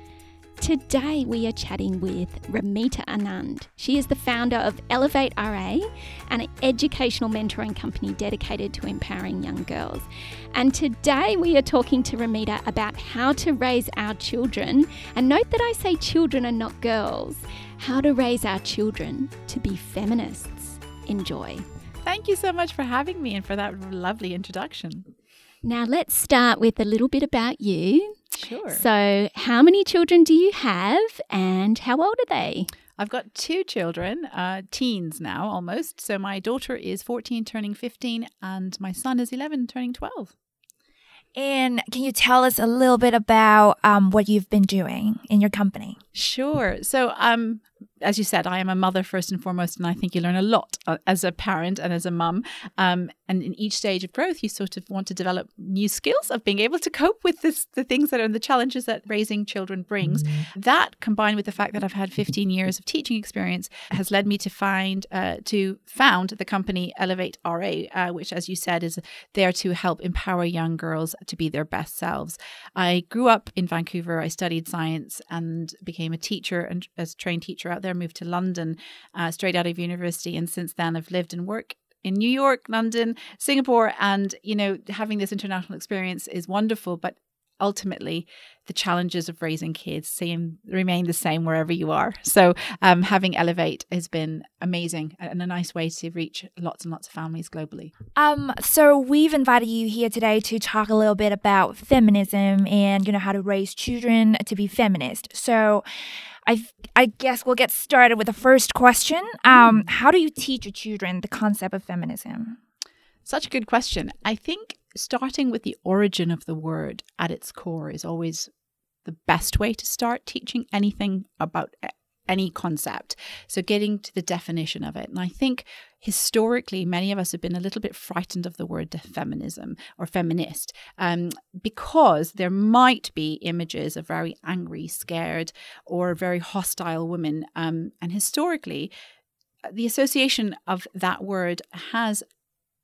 Today we are chatting with Ramita Anand. She is the founder of Elevate RA, an educational mentoring company dedicated to empowering young girls. And today we are talking to Ramita about how to raise our children. And note that I say children and not girls. How to raise our children to be feminists. Enjoy. Thank you so much for having me and for that lovely introduction. Now let's start with a little bit about you. Sure. So, how many children do you have and how old are they? I've got two children, uh, teens now almost. So, my daughter is 14, turning 15, and my son is 11, turning 12. And can you tell us a little bit about um, what you've been doing in your company? Sure. So, um, as you said, I am a mother first and foremost, and I think you learn a lot uh, as a parent and as a mum. Um, and in each stage of growth, you sort of want to develop new skills of being able to cope with this, the things that are the challenges that raising children brings. Mm-hmm. That, combined with the fact that I've had 15 years of teaching experience, has led me to find uh, to found the company Elevate RA, uh, which, as you said, is there to help empower young girls to be their best selves. I grew up in Vancouver. I studied science and became a teacher and as a trained teacher there, out there, moved to London uh, straight out of university. And since then, I've lived and worked in New York, London, Singapore. And, you know, having this international experience is wonderful. But ultimately the challenges of raising kids seem remain the same wherever you are so um, having elevate has been amazing and a nice way to reach lots and lots of families globally um so we've invited you here today to talk a little bit about feminism and you know how to raise children to be feminist so I I guess we'll get started with the first question. Um, hmm. how do you teach your children the concept of feminism? Such a good question. I think starting with the origin of the word at its core is always the best way to start teaching anything about any concept. So, getting to the definition of it. And I think historically, many of us have been a little bit frightened of the word feminism or feminist um, because there might be images of very angry, scared, or very hostile women. Um, and historically, the association of that word has